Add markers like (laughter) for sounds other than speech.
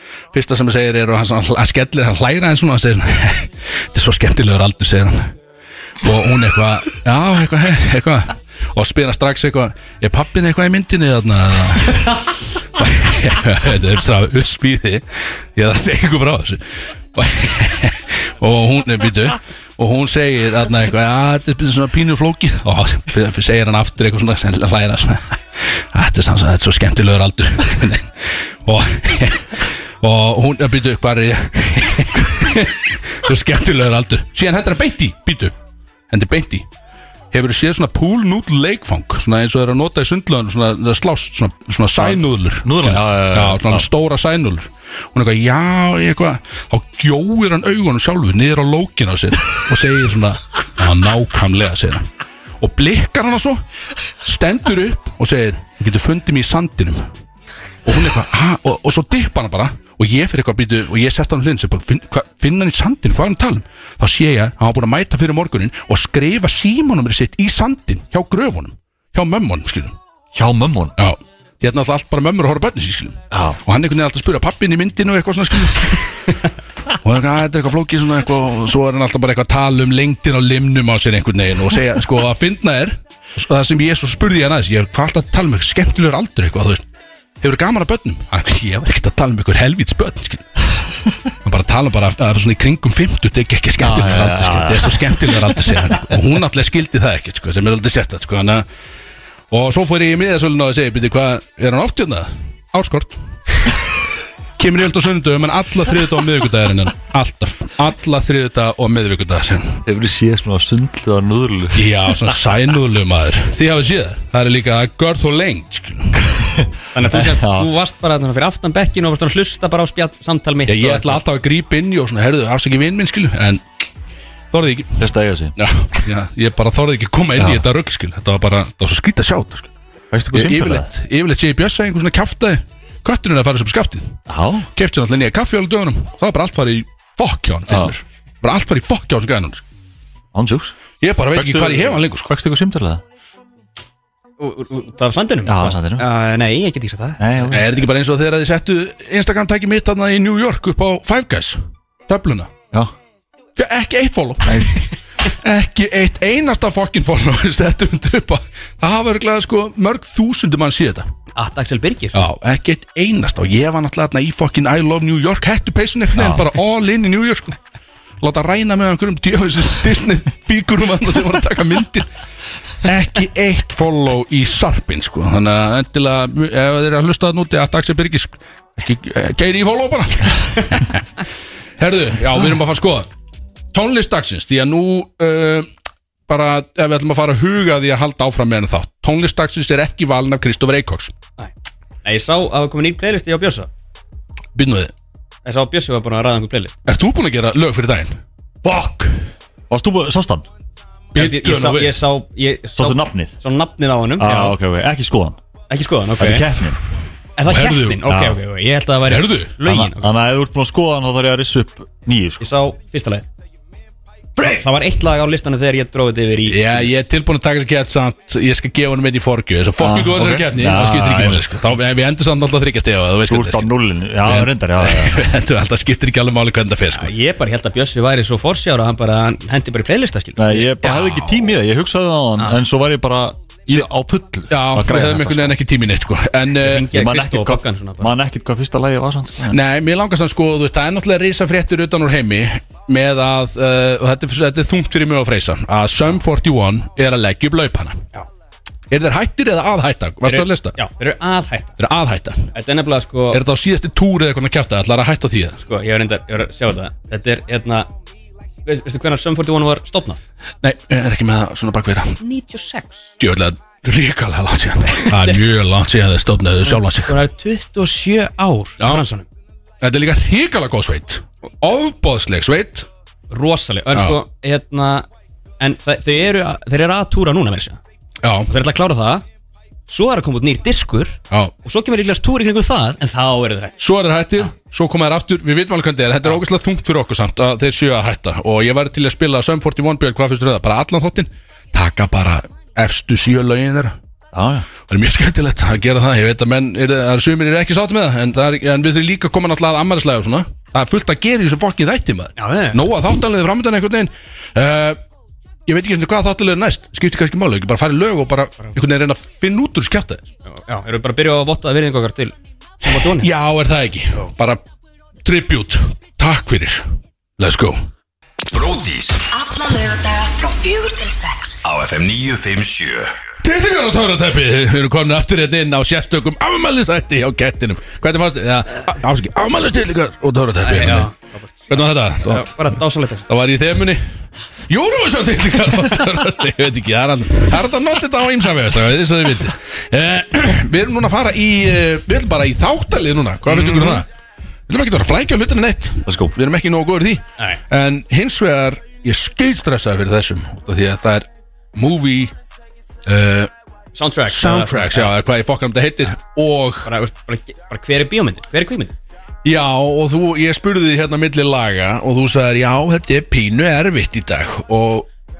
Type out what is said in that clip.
fyrsta sem ég segir er og hann, svona- hann skellir, hann hlæra eins og hann segir (laughs) svona, þetta er svo skemmtilegur aldur segir hann og hún eitthvað, já, eitthvað, he- eitthvað og spyr hann strax eitthvað er pappin eitthvað í myndinni þarna eða?" þetta er það uppspýði ég þarf að segja ykkur frá þessu og hún er býtu og hún segir þarna eitthvað að þetta er svona pínu flókið og segir hann aftur eitthvað svona sem hlæra svona þetta er sanns að þetta er svo skemmtilegur aldur og og hún að býtu hvað er ég svo skemmtilegur aldur síðan hendur hann beint í býtu hendur beint í hefur séð svona púlnúdl leikfang svona eins og þeir eru að nota í sundlöðun svona það slást svona, svona sænúðlur Núðlur, já, já, já, já, svona stóra sænúðlur hún er eitthvað, já, ég eitthvað þá gjóir hann augunum sjálfur niður á lókin á sér og segir svona já, nákvæmlega, segir hann og blikkar hann svo, stendur upp og segir, hún getur fundið mér í sandinum og hún er eitthvað, ha, og, og svo dippa hana bara og ég fyrir eitthvað býtu og ég sett hann hlinn sem bara, finn, hva, finna hann í sandin, hvað er hann að tala um þá sé ég að hann var búin að mæta fyrir morgunin og skrifa símanumri sitt í sandin hjá gröfunum, hjá mömmunum skilum, Hjá mömmun já því þetta er náttúrulega allt bara mömmur að horfa bönni sín skilum Já. og hann einhvern veginn er alltaf að spura pappin í myndinu og eitthvað svona skilum og hann er eitthvað, "Æ, þetta er eitthvað flókið svona eitthvað og svo er hann alltaf bara eitthvað að tala um lengdin á limnum á sér einhvern veginn og segja, sko, að finna er og það sem ég svo spurði hann aðeins ég er hvað alltaf að tala um eitthvað skemmtilegur aldur eitthvað, þú veist hefur gaman að börnum hann, er eitthvað, ég var ekkert að tala um eitthvað helvíts börn skilur. hann bara tala bara að, að svona í kringum 50 þetta er ekki skemmtilegur aldur skilur. þetta er svo skemmtilegur aldur segir hann, og hún alltaf skildi það ekki sko, sem er aldrei sérstætt sko, þannig að- og svo fór ég í miðasölun og segi býti hvað er hann oft hérna áskort kemur í öll á söndum en alla þriðuta og miðvíkudagarinn alltaf, alla þriðuta og miðvíkudagarinn Hefur þið séð svona sundlega núðlu já, svona sænúðlu maður því hafið séð, það er líka görð og lengt skilur. Þannig að þú sést, (laughs) Já. þú varst bara þarna fyrir aftan bekkin og varst að hlusta bara á spjall, samtal mitt Já, ég og- ætla alltaf að grípa inn í og svona, herðu, afsaki vinn minn, skilu, en þorði ekki. Þess að eiga sig Já, já, ég bara þorði ekki að koma inn í Já. þetta rugg, skilu, þetta var bara, það var svo skrýta sjátt, skilu. Veistu Ég, hvað simfélag? yfirleitt, yfirleitt sé ég bjössa einhvern svona kjaftaði, köttinu er að fara sem skaftið, Já kefti hann alltaf nýja kaffi á alveg dögunum, það var bara allt farið í fokk hjá hann, Já. finnst mér. Bara allt farið í fokk hjá hann, gæðan hann, skilu. Ánsjóks Ég bara veit ekki hvað ég hef hann lengur, sko. Vekstu eitthvað simfélag? Ú- ú- Út af sandinum? Já, af sandinum. Já, eh, Nei, ég get ekki sagt það Nei, ok Er þetta ekki bara eins og þegar þið settu Instagram-tæki mitt þarna í New York upp á Five Guys, töfluna? Já Fjö- Ekki eitt follow. Nei (laughs) ekki eitt einasta fokkin (laughs) fólk þetta undir upp að það hafa örglega sko mörg þúsundum mann síða þetta At Axel Birgir já, ekki eitt einasta og ég var náttúrulega þarna í fokkin I love New York hættu peysun eitthvað en bara all in í New York sko. láta ræna með einhverjum djöfisins Disney fígurum þarna sem var að taka myndir ekki eitt follow í sarpin sko þannig að endilega ef þeir eru að hlusta það núti að Daxi Birgis keiri í follow bara (laughs) herðu, já við erum að fara að skoða tónlist dagsins því að nú uh, bara ef við ætlum að fara að huga því að halda áfram með henni þá tónlist dagsins er ekki valin af Kristofur Eikóks Nei, ég sá að það komið nýr playlisti á Bjössa byrnuði, Ég sá að Bjössi var búin að ræða einhver playlist ert þú búin að gera lög fyrir daginn? Bokk Varst þú búið, sást hann? Ég, ég, sá, ég sá, ég sá, Sástu nafnið? sá nafnið á honum Já, já. ok, ok, ekki skoðan Ekki skoðan, ok Þetta er keppnin En það Herðu, kettin, ok, já. ok, ok Ég held að það væri Herðu. lögin Þannig ok. þannig að ef þú ert búin að skoða hann þá þarf ég að rissa upp nýju sko. Ég sá fyrsta lagi Það var eitt lag á listanum þegar ég dróði þetta yfir í Já, ég er tilbúin að taka þessi kett samt Ég skal gefa hann með í forgju Þess að Ah, fokki góður ok. þessari keppni Já, Það skiptir ekki máli einmitt. sko. Þá við endur samt alltaf þryggja stefa Þú veist Þú hvað ert á þetta (laughs) er, nullinu Já, reyndar, já, (laughs) já, já. sko. Þetta er alltaf skiptir ekki alveg máli hvernig það fer sko. Ég bara held að Bjössi væri svo forsjára Hann bara, hann hendi bara í playlista, skil Nei, ég bara hefði ekki tími í það, ég hugsaði það á hann En svo var ég bara í, á pullu Já, að við græja höfum þetta, einhvern veginn ekki tíminn eitt sko. En uh, Ég man Kristó ekkert og Boggan svona hvað, bara man ekkert hvað fyrsta lagi var sann sko. Nei, mér langast hann sko, þú veist, það er náttúrulega reysa fréttir utan úr heimi með að, uh, og þetta, er- þetta er þungt fyrir mjög að freysa að Sum 41 er að leggja upp laupana Já. Er þeir hættir eða aðhætta? Varstu að lista? Já, þeir eru aðhætta Þeir eru aðhætta Þetta er nefnilega sko, Er þetta á síðasti túr eða eitthvað kjáta? Ætlar að hætta því það? sko Ég er reyndar, ég er að sjá þetta Þetta er hérna veist- Veistu hvernig Sum 41 var stopnað? Nei, ég er ekki með það svona bakvið það 96 Djöðlega ríkalega langt síðan Það er mjög langt síðan þeir stofnaðu sjálfan sig Það er 27 ár Já. Bransanum Þetta er líka ríkalega góð sveit Ofbóðsleg sveit rosaleg en Já. sko, hérna en þe- þau eru, að- þeir eru að túra núna með þessu og Já, þeir ætla að klára það svo er að koma út nýr diskur og já svo kemur líklegast túr í kringum það en þá eru þeir ekki Svo er það hættir, svo koma þær aftur Við vitum alveg hvernig þetta er, þetta er ógæslega þungt fyrir okkur samt að þeir séu að hætta og ég væri til að spila Sum 41 Björn, hvað fyrstur það? Bara allan þóttin Taka bara efstu sjö lögin þeirra Já, já Það er mjög skemmtilegt að gera það Ég veit að menn, er, er, sumir eru ekki sátt með það en, það er, en við þurfum líka að koma náttúrulega að ammælislega og svona Það er fullt að gera í þessu fokkin þætti maður Já, já. Nóa þáttanlega framöndan einhvern veginn uh, Ég veit ekki einu sinni hvað þáttanlega er næst Skiptir kannski máli, ekki bara fara í lög og bara einhvern veginn reyna að finna út úr skjáta já, eru bara að byrja að votta virðingu okkar til sem var dóni Já, er það ekki Bara tribute, takk fyrir Let's go Bróðir Blódís Alla lögadaga frá fjögur til sex á FM 957 Tittingar og tóratæpi, við erum komin aftur hérna inn á sérstökum afmælisætti hjá kettinum Hvernig fannst, ja, ásaki, afmælistittingar og tóratæpi já. Hvernig var þetta? Það- Bara dásalegt Það var í þemunni Eurovision titlingar Ég veit ekki, það er hann- það er þetta nátt þetta á ímsami Þess að þið viti uh, (clears throat) Við erum núna að fara í uh, Við erum bara í þáttalið núna, hvað finnst ykkur um það? Við erum ekki að vera að flækja hlutinu neitt Let's go. Við erum ekki nógu góður í því Nei. En hins vegar, ég skauðstressaði fyrir þessum út af Því að það er movie uh, Soundtrack soundtracks Já, eða hvað ég fokkanum þetta heitir Og bara, veist, bara, bara hver er bíómyndin, hver er kvímyndin Já, og þú, ég spurði því hérna milli laga og þú sagðir, já, þetta er pínu erfitt í dag og